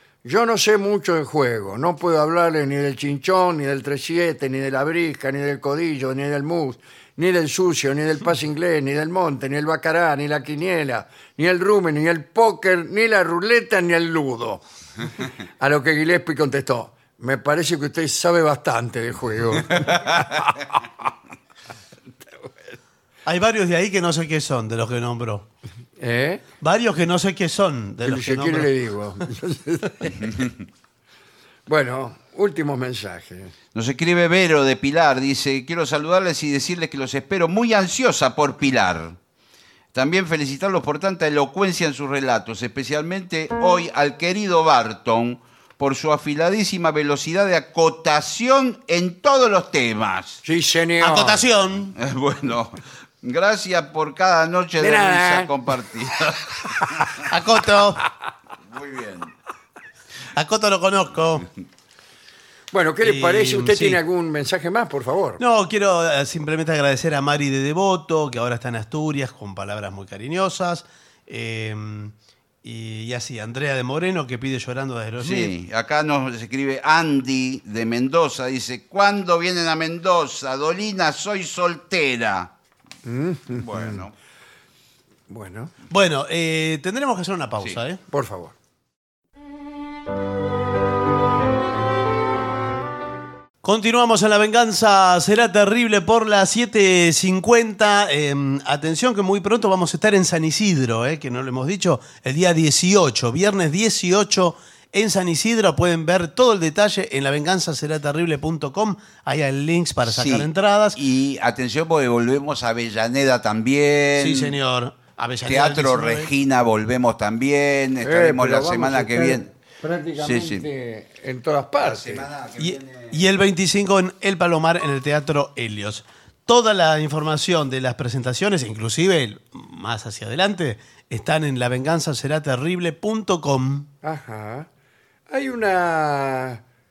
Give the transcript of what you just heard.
yo no sé mucho de juego, no puedo hablarle ni del chinchón, ni del 37, ni de la brisca, ni del codillo, ni del mus, ni del sucio, ni del pase inglés, ni del monte, ni el bacará, ni la quiniela, ni el rumen, ni el póker, ni la ruleta, ni el ludo. A lo que Gillespie contestó, me parece que usted sabe bastante de juego. Hay varios de ahí que no sé qué son, de los que nombró. ¿Eh? Varios que no sé qué son, de Si los que quiere nombró. le digo. bueno, últimos mensajes. Nos escribe Vero de Pilar, dice, quiero saludarles y decirles que los espero muy ansiosa por Pilar. También felicitarlos por tanta elocuencia en sus relatos, especialmente hoy al querido Barton por su afiladísima velocidad de acotación en todos los temas. Sí, señor. Acotación. Eh, Bueno, gracias por cada noche de, De nada. risa compartida. Acoto. Muy bien. Acoto lo conozco. Bueno, ¿qué le Eh, parece? ¿Usted sí. tiene algún mensaje más, por favor? No, quiero eh, simplemente agradecer a Mari de Devoto, que ahora está en Asturias, con palabras muy cariñosas. eh, Y, y así, Andrea de Moreno que pide llorando desde los Sí, acá nos escribe Andy de Mendoza. Dice, ¿cuándo vienen a Mendoza? Dolina, soy soltera. Mm. Bueno, Bueno, Bueno, eh, tendremos que hacer una pausa, Sí. ¿eh? por favor. Continuamos en La Venganza Será Terrible por las 7.50. Eh, atención que muy pronto vamos a estar en San Isidro, eh, que no lo hemos dicho, el día 18, viernes 18 en San Isidro. Pueden ver todo el detalle en lavenganzaseraterrible.com. Ahí hay links para sacar Sí. entradas. Y atención porque volvemos a Avellaneda también. Sí, señor. Avellaneda, Teatro 19. Regina volvemos también. Estaremos Eh, pero la vamos a semana que estar viene. Prácticamente Sí, en todas partes. Y, y el 25 en El Palomar, en el Teatro Helios. Toda la información de las presentaciones, inclusive el- más hacia adelante, están en lavenganzaseraterrible.com. Ajá. Hay una